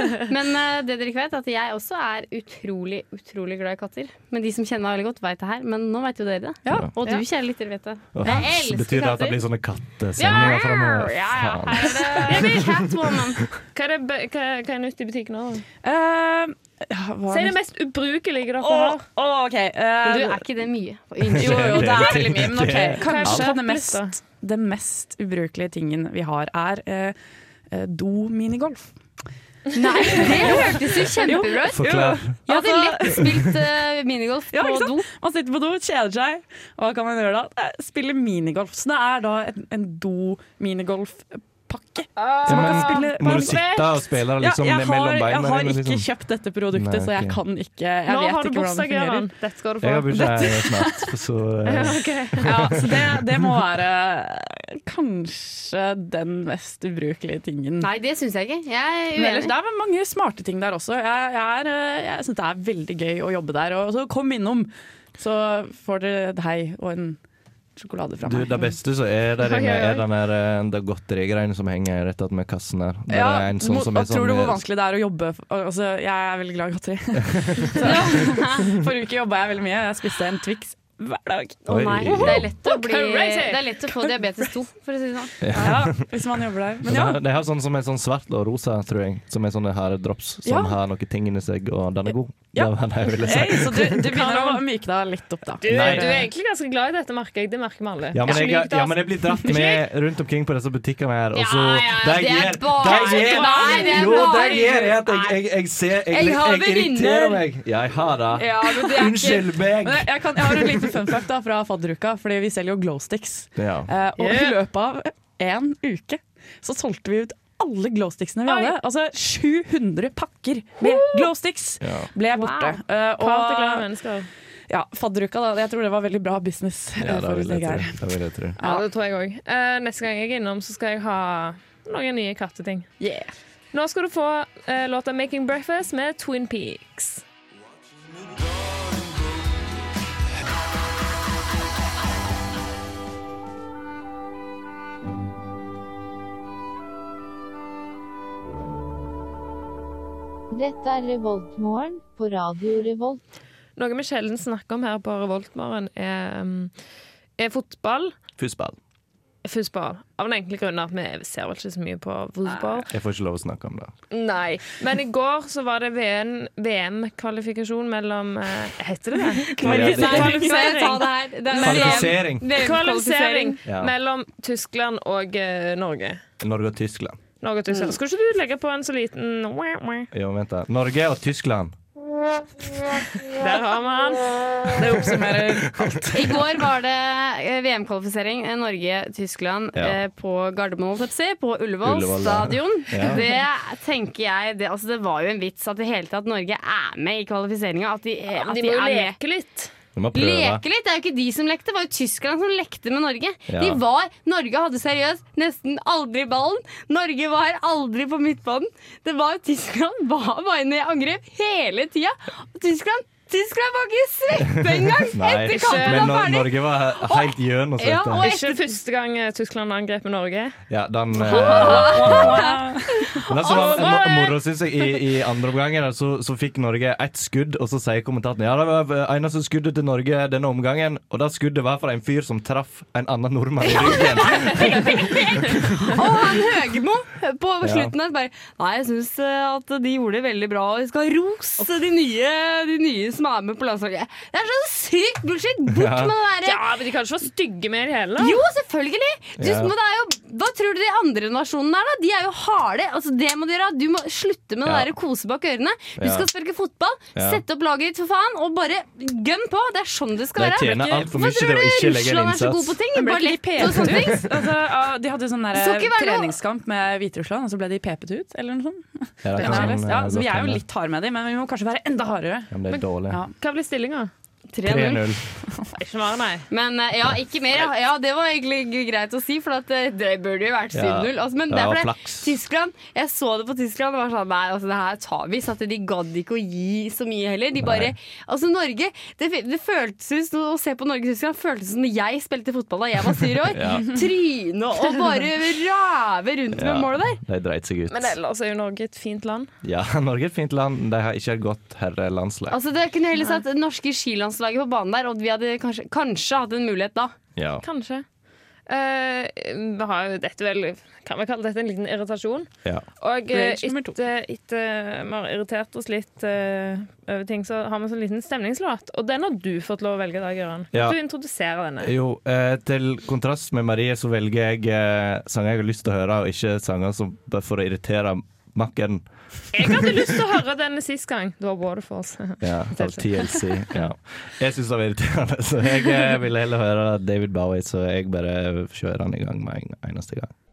Men eh, det dere ikke vet, er at jeg også er utrolig, utrolig glad i katter. Men de som kjenner meg veldig godt, vet det her. Men nå vet jo dere det. Ja. Og du, Ja. kjære lytter, vet det. Åh, Jeg elsker Betyr det at det katter. blir sånne kattesendinger framover? Ja, ja. Faen. Her er det Catwoman. Hva er, det, be- hva, hva er nytt i butikken nå? Eh, hva Si det mest ubrukelige dere Å, har. å, OK. eh, Men du, er ikke det mye? Unnskyld. Jo, jo, det er veldig mye, men OK. Eh, Kanskje Eh, Kanskje den opplista. mest, den mest ubrukelige tingen vi har, er eh, eh, do-minigolf. Nei, det hørtes jo kjempebra ut. Forklar. Jeg hadde Altså- lett spilt eh, minigolf Ja, på ikke sant? do. Man sitter på do, kjeder seg. Hva kan man gjøre da? Eh, Spille minigolf. Så det er da en, en do-minigolfpakke. Ah. Ja, man kan men, spille- må man- du sitte og spille Ja, liksom, jeg, har, mellom beina? jeg har dine, ikke liksom? kjøpt dette produktet, Nei, så jeg ok. kan ikke Jeg Nå vet har du ikke hvordan det bursdag, fungerer. Gøran. Dette skal du Jeg har få. bursdag snart, så eh, Ok. Ja, så det, det må være eh, kanskje den mest ubrukelige tingen. Nei, det syns jeg ikke. Jeg er Men uenig. det er mange smarte ting der også. Jeg, jeg, er, eh, jeg syns det er veldig gøy å jobbe der. Og så kom innom, så får dere et hei og en sjokolade fra Du, meg. det beste som er der Oi, inne, oi, oi. er den der eh, det godterigreiene som henger rett attmed kassen her. Der Ja, er en du må- sånn som er og tror du hvor sånn vanskelig det er å jobbe for- altså, Jeg er veldig glad i godteri. Så, Forrige uke jobba jeg veldig mye. Jeg spiste en Twix hver dag. Å nei, Oi. det er lett å, bli, Crazy! det er lett å få diabetes 2, for å si det sånn. Ja, hvis man jobber der. Men Men ja, det- Det har sånn som er sånn svart og rosa, tror jeg. Som er sånne haredrops som Ja. har noen ting inni seg, og den er god. Ja. Det var det jeg ville si. hey, så du, du begynner å myke deg litt opp, da. Du, du Nei. er egentlig ganske glad i dette markedet. Det merker vi alle. Ja, men Ikke jeg, lyg til ja, oss. men jeg blir dratt med rundt omkring på disse butikkene her, og så Ja, ja, det er gjør- bare- det gjør- Nei, det er Jo, det bare- gjør jeg at jeg, jeg, jeg ser Jeg, Jeg har jeg irriterer venninner. meg. Jeg har det. Ja, men det er ikke- Unnskyld meg. Men jeg, jeg, kan, jeg har en liten fun fact da, fra fadderuka, fordi vi selger jo glowsticks. Ja. Eh, og Yeah. i løpet av en uke så solgte vi ut alle glowsticksene vi Oi. hadde. Altså 700 pakker med glowsticks Ja. ble borte. Eh, Prat til glade og mennesker. ja, fadderuka, da. Jeg tror det var veldig bra business. Ja, eh, det for vil jeg Vegard. tro. Det vil jeg tro. Ja, det tror jeg òg. neste gang jeg er innom, så skal jeg ha noen nye katteting. Yeah. Nå skal du få eh, låta 'Making Breakfast' med Twin Peaks. Dette er Revoltmorgen på Radio Revolt. Noe vi sjelden snakker om her på Revoltmorgen, er, um, er fotball. Fussball. Fotball. Av den enkle grunn at vi ser vel ikke så mye på fotball. Jeg får ikke lov å snakke om det. eh, Nei. Men i går så var det VN VM-kvalifikasjon mellom eh, Heter det det? Nei, skal jeg ta det her? Det er- Kvalifisering. Det er Kvalifisering Ja. mellom Tyskland og eh, Norge. Norge og Tyskland. Norge og Mm. Tyskland. Skulle ikke du legge på en så liten wah, wah? Jo, vent da. Norge og Tyskland. Der har vi han. Det oppsummerer. I går var det eh, VM-kvalifisering eh, Norge-Tyskland Ja. eh, på Gardermoen, holdt jeg på å si, på Ullevål, Ullevål, ja. stadion. Ja. Det tenker jeg det, altså, det var jo en vits at det hele tatt Norge er med i kvalifiseringa. At de, eh, at De de må jo er med. leke litt. Du må prøve. Leke litt! Det er jo ikke de som lekte, det var jo Tyskland som lekte med Norge. Ja. De var, Norge hadde seriøst nesten aldri ballen. Norge var aldri på midtbanen. Det var Tyskland var bare inne i angrep hele tida. Og Tyskland Tyskland var ikke svette engang Nei, etter men kampen var Nor- ferdig! Norge var he- helt gjennom Ja, og- svette. Ikke første gang eh, Tyskland angrep Norge. Ja, den eh, ja. Men Det som var mo- moro, syns jeg, i, i andre omgangen, så, så fikk Norge ett skudd, og så sier kommentatoren ja, det var eh, eneste skuddet til Norge denne omgangen, og det skuddet var fra en fyr som traff en annen nordmann i ryggen. Og han Høgmo på Ja. slutten der bare Nei, jeg syns at de gjorde det veldig bra, og vi skal rose de nye, de nye som er med på landslaget. Det er så sykt bullshit! Bort Ja. med det derre Ja, men De kan ikke være stygge med det hele. Jo, selvfølgelig! Du, Ja. men det er jo, hva tror du de andre nasjonene er, da? De er jo harde. Altså, det må du gjøre. Du må slutte med det Ja. der kose bak ørene. Du Ja. skal sparke fotball, Ja. sette opp laget ditt for faen, og bare gønn på. Det er sånn det De skal være. tjener altfor mye Hvorfor til å tror du ikke legge en Russland er så god innsats. på ting? Ballett og sånne ting. Altså, ah, de hadde jo sånn der, Det skal ikke være noe- treningskamp med Hviterussland, og så ble de pepet ut, eller noe sånt. Ja, det Ja, kan, eh, ja, så vi godt er jo hende. litt harde med dem, men vi må kanskje være enda hardere. ja, men det er dårlig. Ja. Hva blir stillinga? 3-0. 3-0. Ikke mer, nei. Men eh, ja, ikke mer. Ja, ja det var egentlig g- greit å si, for at eh, det burde jo vært Ja. 7-0. Altså, men det Ja, er fordi flaks. Tyskland Jeg så det på Tyskland og var sånn Nei, altså, det her tar vi. Så at de gadd ikke å gi så mye heller. De bare Altså, Norge Det, det føltes ut å se på Norge-Tyskland føltes som da jeg spilte fotball da jeg var syv år. Ja. Tryne og bare rave rundt Ja, med målet der. De dreit seg ut. Men ellers er jo Norge et fint land. Ja, Norge er et fint land. De har ikke et godt herrelandslag. Altså, det kunne heller satt det norske skilandslaget på banen der, og vi hadde kanskje, kanskje hatt en mulighet da. Ja. Kanskje. Eh, vi har jo dette vel Kan vi kalle dette en liten irritasjon? ja. Og eh, Rage nummer to. etter etter eh, vi har irritert oss litt eh, over ting, så har vi en sånn liten stemningslåt. Og den har du fått lov å velge i dag, Gøran. Ja. Du introduserer denne. Jo, eh, til kontrast med Marie så velger jeg eh, sanger jeg har lyst til å høre, og ikke sanger som bare for å irritere makkeren. Jeg hadde lyst til å høre denne sist gang. Det var Waterfalls. Ja, av TLC. Ja. Jeg syns det var irriterende, så jeg eh, ville heller høre David Bowie, så jeg bare kjører han i gang med en eneste gang.